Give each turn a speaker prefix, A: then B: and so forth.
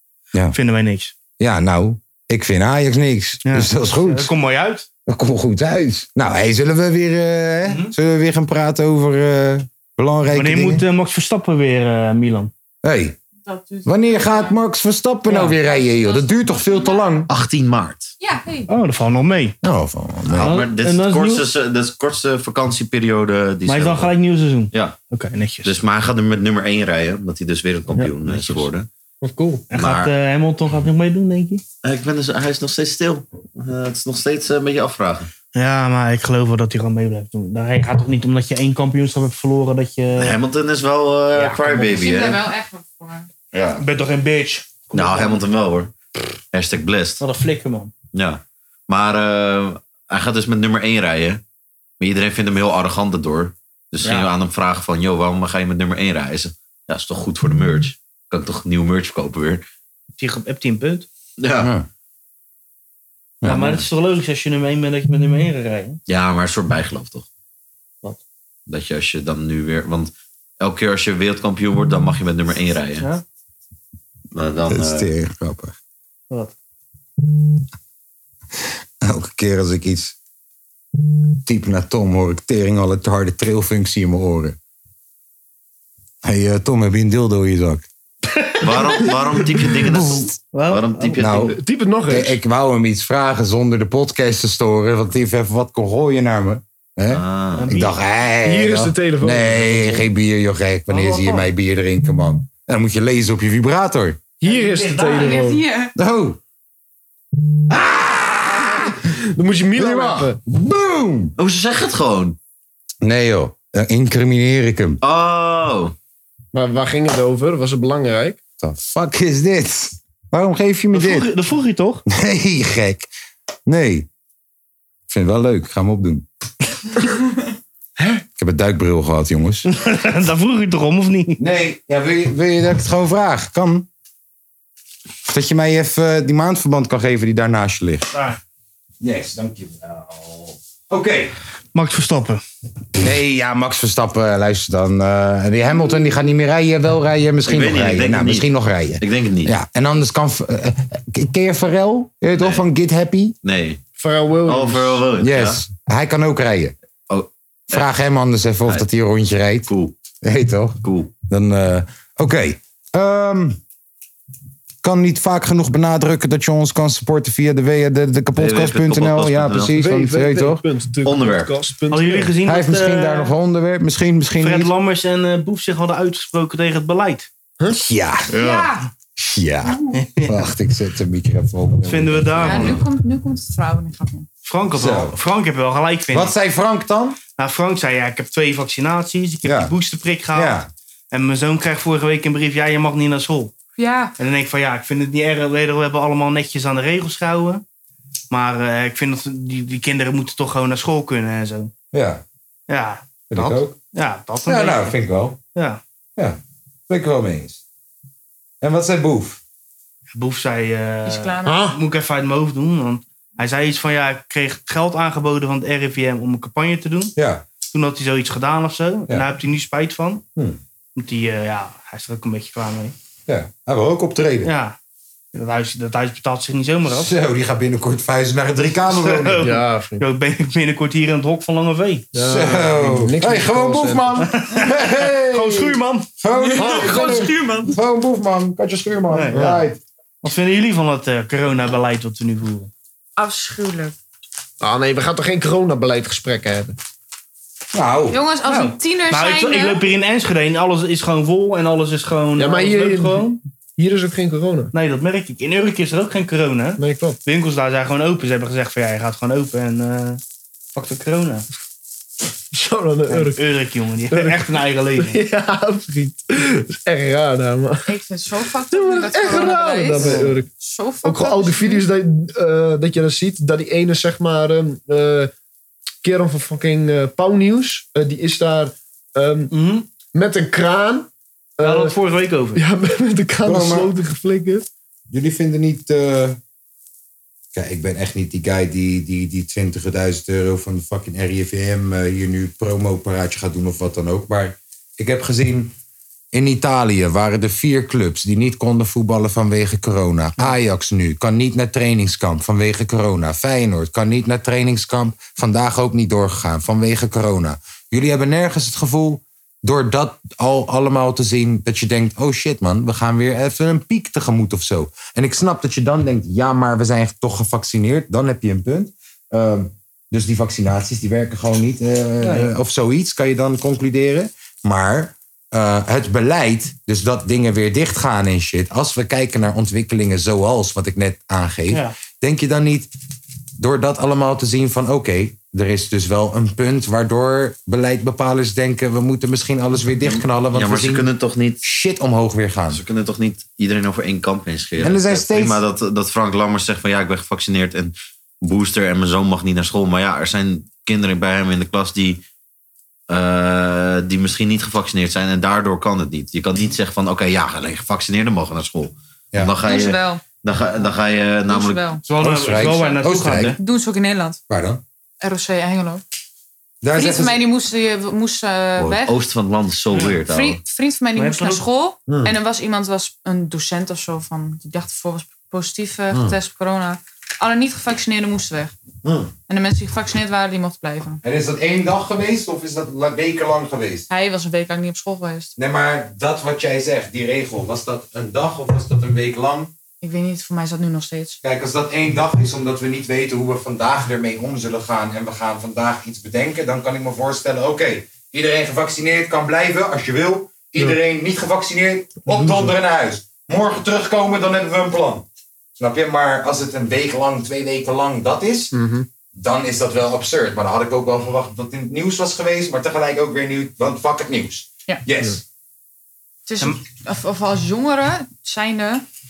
A: Ja.
B: vinden wij niks.
A: Ja, nou, ik vind Ajax niks.
B: Ja.
A: Dus dat is goed.
B: Dat komt mooi uit.
A: Dat komt goed uit. Nou, hey, zullen, we weer, eh, hè? zullen we weer gaan praten over eh, belangrijke
B: Mhm. Wanneer
A: dingen?
B: moet eh, Max Verstappen weer, eh, Milan?
A: hey,
C: Dat dus.
A: wanneer gaat Max Verstappen nou weer rijden, joh? Dat duurt toch veel te lang?
D: 18 maart.
C: Ja, hey.
B: Oh, dat valt nog mee.
A: Nou, van, nee.
B: Oh,
D: maar dit
B: en
D: is
B: dat
D: de
B: is
D: kortste, se- dit is de kortste vakantieperiode die ze
B: Maar hij is dan
D: hebben.
B: gelijk nieuw seizoen.
D: Ja,
B: Oké, netjes.
D: dus maar hij gaat er met nummer 1 rijden, omdat hij dus wereldkampioen is geworden.
E: Wat cool.
B: en
D: maar-
B: gaat, eh, Hamilton gaat nog meedoen, denk je?
D: Eh, Ik ben dus, hij is nog steeds stil. Eh, het is nog steeds eh, een beetje afvragen.
B: Ja, maar ik geloof wel dat hij gewoon mee blijft doen. Nou, Hij gaat toch niet omdat je één kampioenschap hebt verloren dat je...
D: Hamilton is wel eh
C: Ik
D: crybaby,
C: zit daar
D: hè?
C: wel echt wat voor.
D: Ja.
B: Ik ben toch geen bitch? Kom
D: Nou,
B: op.
D: Hamilton wel hoor. Hashtag blessed.
B: Wat een flikker, man.
D: Ja. Maar eh, hij gaat dus met nummer 1 rijden. Maar iedereen vindt hem heel arrogant daardoor. Dus gingen we aan hem vragen van... Yo, waarom ga je met nummer 1 reizen? Ja, is toch goed voor de merch? Kan ik toch nieuw merch kopen weer?
B: Heb je- Heb je een punt?
D: Ja.
B: Ja, maar het is toch logisch als je nummer 1 bent dat je met nummer 1 gaat rijden?
D: Ja, maar een soort bijgeloof toch?
B: Wat?
D: Dat je als je dan nu weer... Want elke keer als je wereldkampioen wordt... dan mag je met nummer 1 rijden.
B: Ja.
D: Maar dan,
A: Dat is
D: eh,
A: tegen grappig.
B: Wat?
A: Elke keer als ik iets typ naar Tom, hoor ik tering al het harde trailfunctie in mijn oren. Hé hey, eh, Tom, heb je een dildo in je zak?
D: waarom, waarom typ je dingen... Naar, waarom typ je
A: Nou,
D: dingen-
E: Typ het nog
A: Ik,
E: eens.
A: ik wou hem iets vragen zonder de podcast te storen, want hij heeft even wat kon gooien naar me. Hè?
D: Ah,
A: ik dacht, hé.
E: Hier is
A: joh.
E: de telefoon.
A: Nee, geen bier, joh, gek. Wanneer zie je mij bier drinken, man? En dan moet je lezen op je vibrator.
E: Hier is de
C: Daar ligt
E: telefoon.
C: hier.
A: Oh,
E: Ah! Dan moet je Milan
A: Prima.
E: hebben.
A: boom!
D: oh, ze zeggen het gewoon.
A: Nee, joh. Dan incrimineer ik hem.
D: Oh.
E: Maar waar ging het over? Was het belangrijk?
A: What the fuck is dit? Waarom geef je me
B: Dat
A: dit?
B: vroeg, dat vroeg je toch?
A: Nee, gek. Nee. Ik vind het wel leuk. Ik ga hem opdoen. Ik heb een duikbril gehad, jongens.
B: Daar vroeg je toch om, of niet?
A: Nee, ja, wil, je, wil je dat ik het gewoon vraag? Kan. Dat je mij even eh, die maandverband kan geven die daarnaast je ligt.
B: Daar.
A: Yes, dankjewel. Oké.
B: Max Verstappen.
A: Nee, ja, Max Verstappen, luister dan. eh, die Hamilton die gaat niet meer rijden, wel rijden, misschien
D: Ik
A: nog
D: weet niet, ik
A: rijden.
D: denk
A: Nou,
D: het
A: misschien nog rijden.
D: Ik denk het niet.
A: Ja, en anders kan... eh, eh, Ken je Pharrell? Je weet toch,
D: Nee.
A: van Get Happy?
D: Nee.
E: Pharrell Williams.
D: Oh, Pharrell Williams.
A: Yes. Hij kan ook rijden.
D: Oh.
A: Vraag hem anders even of dat hij een rondje
D: Ja.
A: rijdt.
D: Cool,
A: Heet toch?
D: cool.
A: Dan, eh, oké. Ehm, kan niet vaak genoeg benadrukken dat je ons kan supporten via de, w- de, de kapotkast.nl. Ja, precies. Want, weet toch?
D: Onderwerp.
B: Hadden jullie gezien
A: Hij
B: dat
A: heeft misschien
B: eh,
A: daar nog een onderwerp. Misschien, misschien
B: Fred
A: niet.
B: Lammers en eh, Boef zich hadden uitgesproken tegen het beleid?
A: Ja,
C: Ja.
A: ja. Wacht, ik zet de microfoon.
B: Wat vinden we
C: Ja,
B: daar?
C: nu komt, nu komt het vrouwen in grapje.
B: Frank, had
A: Zo.
B: wel, Frank heeft wel gelijk, vind
A: Wat
B: ik.
A: zei Frank dan?
B: Nou, Frank zei, ja, ik heb twee vaccinaties. Ik heb
A: Ja.
B: die boosterprik gehad.
A: Ja.
B: En mijn zoon krijgt vorige week een brief, ja, je mag niet naar school.
C: Ja.
B: En dan denk ik van ja, ik vind het niet erg. weet je, We hebben allemaal netjes aan de regels gehouden. Maar eh, ik vind dat die, die kinderen moeten toch gewoon naar school kunnen en zo.
A: Ja,
B: Ja,
A: vind ik
B: Dat?
A: ook.
B: ja dat een
A: Ja,
B: beetje.
A: nou, vind ik wel.
B: Ja.
A: Vind ik wel mee eens. En wat zei Boef?
B: Boef zei, eh,
C: Is klaar. nou?
B: moet ik even uit mijn hoofd doen. Want hij zei iets van ja, ik kreeg geld aangeboden van het RIVM om een campagne te doen.
A: Ja,
B: Toen had hij zoiets gedaan of zo. En daar heeft hij nu spijt van.
A: Hmm.
B: Want die, eh, ja, hij is er ook een beetje klaar mee.
A: ja. hij wil ook optreden.
B: Ja, dat huis, dat huis betaalt zich niet zomaar af.
A: Zo, die gaat binnenkort verhuizen naar een driekamerwoning.
B: Zo.
E: Ja, vriend.
B: Yo, ben ik binnenkort hier in het hok van Lange V. Oh.
A: Zo.
E: niks
A: Hey,
E: met
A: gewoon
E: calls,
A: boefman. Hey.
B: Gewoon schuurman.
A: Gewoon, gewoon,
B: schuurman.
A: gewoon boefman. Katje schuurman.
B: Nee, ja.
A: Right.
B: Wat vinden jullie van het eh, coronabeleid wat we nu voeren?
C: Afschuwelijk.
E: Ah nee, we gaan toch geen coronabeleidgesprekken hebben?
A: Nou,
C: Jongens, als een tiener
B: Oh. Nou, ik,
C: zijn.
B: ik loop hier in Enschede en alles is gewoon vol en alles is gewoon...
E: Ja, maar
B: alles
E: hier-
B: loopt gewoon.
E: Hier is ook geen corona.
B: Nee, dat merk ik. In Urk is er ook geen corona.
E: Nee, klopt.
B: Winkels daar zijn gewoon open. Ze hebben gezegd van ja, je gaat gewoon open en eh fuck de corona.
E: Zo dan een Urk.
B: Urk, jongen. Die hebben echt een eigen leven.
E: Ja, vriend. Dat is echt raar daar, man.
C: Ik vind het zo fucked
E: Ja,
C: up
E: maar
C: nu
E: dat is
C: dat
E: echt
C: corona
E: raar
C: er
E: daar
C: is.
E: bij Urk.
C: Zo fucked
E: Ook
C: up
E: gewoon oude
C: is nu.
E: video's dat, eh, dat je dan ziet. Dat die ene, zeg maar, ehm eh, kerel van fucking eh Pauw Nieuws. eh, die is daar ehm,
B: Mhm.
E: met een kraan.
B: We
E: eh,
B: hadden het vorige week over.
E: ja, met, met de kraan
A: Bro,
E: de
A: maar-
E: sloten geflikkerd.
A: Jullie vinden niet. eh, Kijk, ik ben echt niet die guy die, die, die 20.000 euro van de fucking RIVM eh, hier nu promo-paraatje gaat doen of wat dan ook. Maar ik heb gezien. In Italië waren er vier clubs die niet konden voetballen vanwege corona. Ajax nu kan niet naar trainingskamp vanwege corona. Feyenoord kan niet naar trainingskamp. Vandaag ook niet doorgegaan vanwege corona. Jullie hebben nergens het gevoel, door dat al allemaal te zien, dat je denkt: oh shit man, we gaan weer even een piek tegemoet of zo. En ik snap dat je dan denkt: ja, maar we zijn toch gevaccineerd. Dan heb je een punt. Ehm, dus die vaccinaties die werken gewoon niet. eh, eh, Of zoiets kan je dan concluderen. Maar eh, het beleid, dus dat dingen weer dichtgaan en shit. Als we kijken naar ontwikkelingen zoals wat ik net aangeef,
B: Ja.
A: denk je dan niet door dat allemaal te zien van oké, er is dus wel een punt waardoor beleidbepalers denken we moeten misschien alles weer dichtknallen, want
D: ja, maar
A: we
D: ze
A: zien
D: kunnen toch niet,
A: shit omhoog weer gaan.
D: ze kunnen toch niet iedereen over één kamp heen scheren.
A: En er zijn
D: Het is
A: steeds-
D: Prima dat, dat Frank Lammers zegt van ja, ik ben gevaccineerd en booster en mijn zoon mag niet naar school. Maar ja, er zijn kinderen bij hem in de klas die, eh, die misschien niet gevaccineerd zijn en daardoor kan het niet. Je kan niet zeggen van oké, ja, alleen gevaccineerden mogen naar school.
A: Ja.
D: Dan, ga
C: Doen ze
D: je,
C: wel.
D: dan, ga, dan ga je
C: Doen ze
D: namelijk
C: wel.
B: Zo hadden we
A: Oostenrijk.
B: wel waar naartoe gaan,
A: Oostenrijk.
B: hè?
C: Doen ze ook in Nederland.
A: Waar dan?
C: ROC Hengelo.
A: Daar
C: Vriend
A: zeggen
C: van
A: ze-
C: mij die moest, die moest eh,
D: Wow,
C: weg.
D: Oh, het oosten van het land is zo weird. ouwe.
C: Vriend, vriend van mij die
B: Maar
C: moest
B: heb
C: naar
B: je
C: school.
A: Hmm.
C: En er was iemand, was een docent of zo van. Die dacht ervoor was positief
A: Hmm.
C: eh, getest op corona. Alle niet-gevaccineerden moesten weg. En de mensen die gevaccineerd waren, die mochten blijven.
A: En is dat één dag geweest of is dat la- wekenlang geweest?
C: Hij was een week lang niet op school geweest.
A: Nee, maar dat wat jij zegt, die regel, was dat een dag of was dat een week lang?
C: Ik weet niet, voor mij is dat nu nog steeds.
A: Kijk, als dat één dag is omdat we niet weten hoe we vandaag ermee om zullen gaan en we gaan vandaag iets bedenken, dan kan ik me voorstellen, oké, iedereen gevaccineerd kan blijven als je wil. Iedereen niet gevaccineerd, opdonderen naar huis. Morgen terugkomen, dan hebben we een plan. Snap je? Maar als het een week lang, twee weken lang dat is, dan is dat wel absurd. Maar dan had ik ook wel verwacht dat het in het nieuws was geweest, maar tegelijk ook weer nieuw, want fuck het nieuws.
C: Ja.
A: Yes.
C: Het is, of, of als jongere zijnde